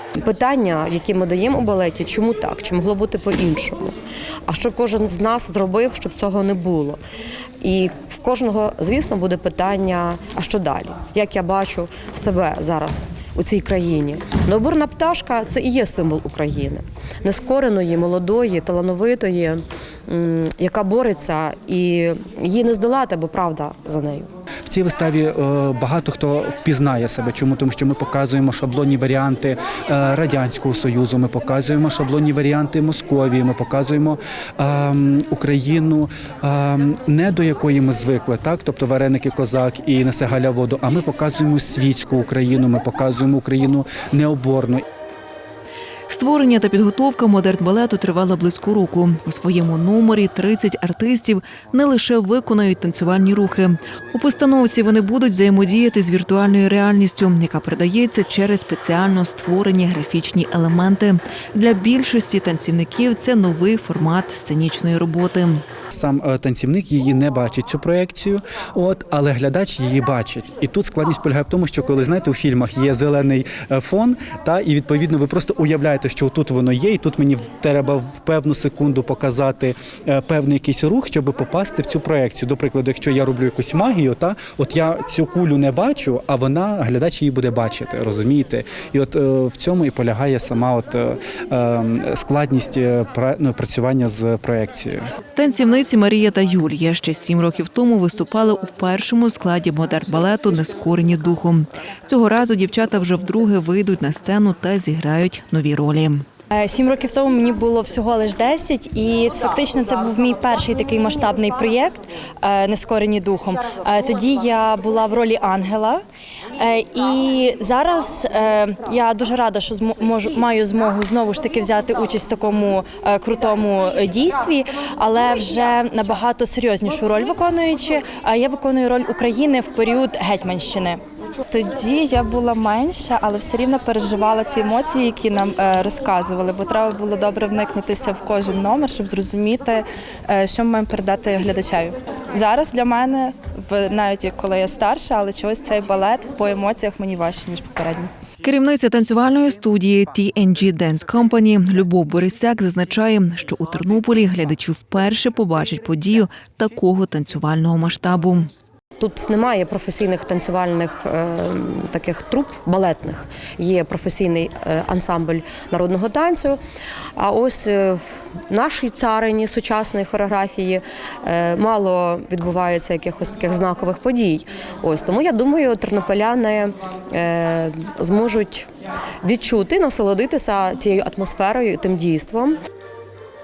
Питання, які ми даємо у балеті, чому так? Чи могло бути по-іншому? А що кожен з нас зробив, щоб цього не було? І в кожного, звісно, буде питання: а що далі? Як я бачу себе зараз у цій країні? Необорна пташка це і є символ України, нескореної, молодої, талановитої, яка бореться, і її не здолати, бо правда за нею. В цій виставі е, багато хто впізнає себе. Чому? Тому що ми показуємо шаблонні варіанти е, Радянського Союзу, ми показуємо шаблонні варіанти Московії, ми показуємо ем, Україну ем, не до якої ми звикли, так тобто вареники козак і несе Галя воду. А ми показуємо світську Україну, ми показуємо Україну необорну. Створення та підготовка модерн балету тривала близько року. У своєму номері 30 артистів не лише виконають танцювальні рухи. У постановці вони будуть взаємодіяти з віртуальною реальністю, яка передається через спеціально створені графічні елементи. Для більшості танцівників це новий формат сценічної роботи. Сам е, танцівник її не бачить цю проекцію, от але глядач її бачить. І тут складність полягає в тому, що коли знаєте, у фільмах є зелений е, фон, та і відповідно ви просто уявляєте, що тут воно є, і тут мені треба в певну секунду показати е, певний якийсь рух, щоб попасти в цю проекцію. До прикладу, якщо я роблю якусь магію, та от я цю кулю не бачу, а вона глядач її буде бачити, розумієте? І от в цьому і полягає сама от е, е, складність ну, працювання з проекцією. Танцівниці Марія та Юлія ще сім років тому виступали у першому складі модерн балету Нескорені духом. Цього разу дівчата вже вдруге вийдуть на сцену та зіграють нові ролі. Е, Сім років тому мені було всього лиш 10, і це, фактично це був мій перший такий масштабний проєкт е, «Нескорені духом. Е, Тоді я була в ролі ангела. І зараз я дуже рада, що змо- можу маю змогу знову ж таки взяти участь в такому крутому дійстві, але вже набагато серйознішу роль виконуючи. Я виконую роль України в період гетьманщини. Тоді я була менша, але все рівно переживала ці емоції, які нам е, розказували, бо треба було добре вникнутися в кожен номер, щоб зрозуміти, е, що ми маємо передати глядачеві. Зараз для мене, навіть коли я старша, але чогось цей балет по емоціях мені важче ніж попередній. Керівниця танцювальної студії TNG Dance Company Любов Борисяк зазначає, що у Тернополі глядачі вперше побачать подію такого танцювального масштабу. Тут немає професійних танцювальних е, таких труп балетних. Є професійний е, ансамбль народного танцю. А ось е, в нашій царині сучасної хореографії мало відбувається якихось таких знакових подій. Ось тому я думаю, тернополяни зможуть відчути, насолодитися тією атмосферою, тим дійством.